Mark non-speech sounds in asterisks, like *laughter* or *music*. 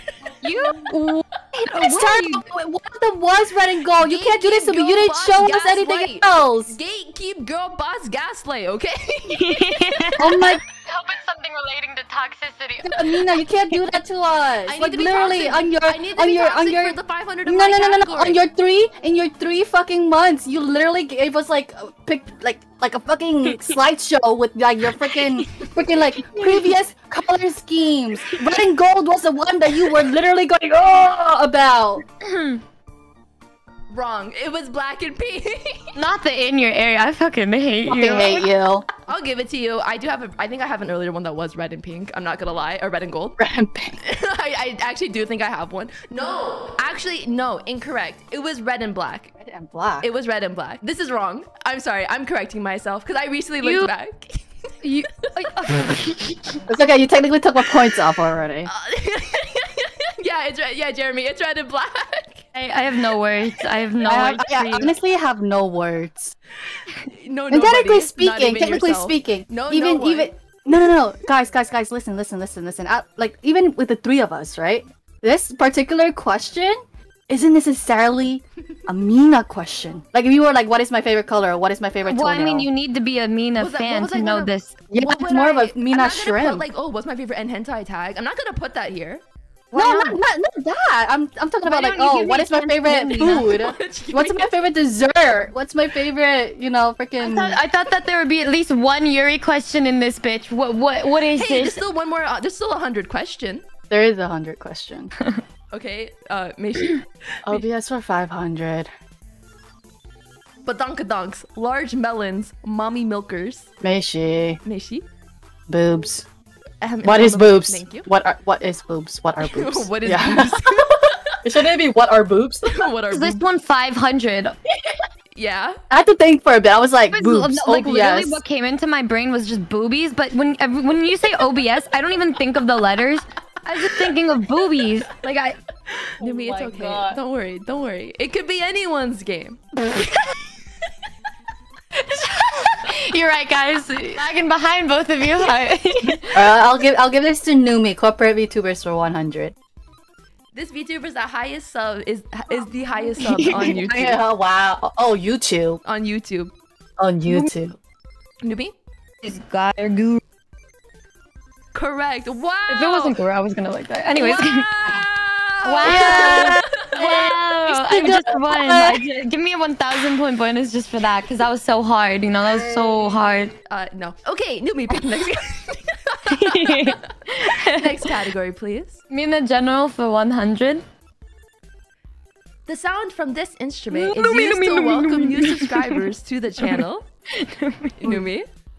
*laughs* you. *laughs* It's terrible. One of them was red and gold. You can't do this to me. You didn't show us anything gaslight. else. Gatekeep girl boss gaslight, okay? *laughs* Oh my I hope it's something relating to toxicity. god, *laughs* Nina, you can't do that to us. I need like to be literally toxic. on your I need to on be your on your the 500 no of no my no no no category. on your three in your three fucking months you literally gave us like uh, a pic like like a fucking *laughs* slideshow with like your freaking freaking like *laughs* previous color schemes red and gold was the one that you were literally going oh about *clears throat* Wrong. It was black and pink. *laughs* Not the in your area. I fucking hate fucking you. hate you I'll give it to you. I do have a. I think I have an earlier one that was red and pink. I'm not gonna lie, or red and gold. red and pink *laughs* I, I actually do think I have one. No, actually, no, incorrect. It was red and black. red and black It was red and black. This is wrong. I'm sorry. I'm correcting myself because I recently looked You- back. *laughs* You. it's okay you technically took my points off already yeah, it's red. Yeah, Jeremy, it's red and black. I, I have no words. I have no I, have, words. I for you. honestly have no words No, and nobody, technically speaking even technically yourself. speaking No, even no even no no no guys guys guys listen listen listen listen I, like even with the three of us right this particular question isn't necessarily a Mina question like if you were like what is my favorite color or what is my favorite Well, I mean, you need to be a Mina that- fan to know gonna- this. yeah it's more I- of a I'm Mina not gonna shrimp Put, like, oh, what's my favorite end hentai tag? I'm not gonna put that here. No not, not, not that I'm, I'm talking Why about like oh give what me is my favorite to food *laughs* *laughs* what's my favorite dessert what's my favorite you know I freaking thought, I thought that there would be at least one Yuri question in this bitch. What what what is Hey, there's still one more. Uh, there's still a hundred question. there is a hundred question *laughs* Okay, uh, Meishi. *clears throat* OBS for 500 Badonkadonks, large melons, mommy milkers. Meishi Meishi. boobs Um, What it's is on the- boobs? Thank you. What are what is boobs? What are *laughs* boobs? what is Yeah. boobs? *laughs* Shouldn't it be what are boobs? *laughs* what are Is this boobs? one 500? Yeah. I had to think for a bit. I was like, It was boobs, like literally what came into my brain was just boobies. But when when you say OBS, I don't even think of the letters. I was just thinking of boobies. Like I. Numi, it's okay. God. Don't worry. Don't worry. It could be anyone's game. *laughs* You're right, guys. Lagging behind both of you. *laughs* I- Uh, I'll give I'll give this to Numi, corporate VTubers for 100. This VTuber's the highest sub is is the highest sub *laughs* on YouTube. Yeah, wow. Oh, YouTube. On YouTube. On YouTube. Numi? this Gawr Gura. Correct. Wow. If it wasn't guru, I was gonna like that. Anyways. Wow. Wow! *laughs* wow! I just won. one. I ju- give me a 1,000 point bonus just for that, because that was so hard. You know, that was so hard. Uh, no. Okay, Numi, pick next *laughs* next category, please. me in the general for 100. The sound from this instrument is Numi, used Numi, to Numi, welcome new subscribers to the *laughs* channel. Numi?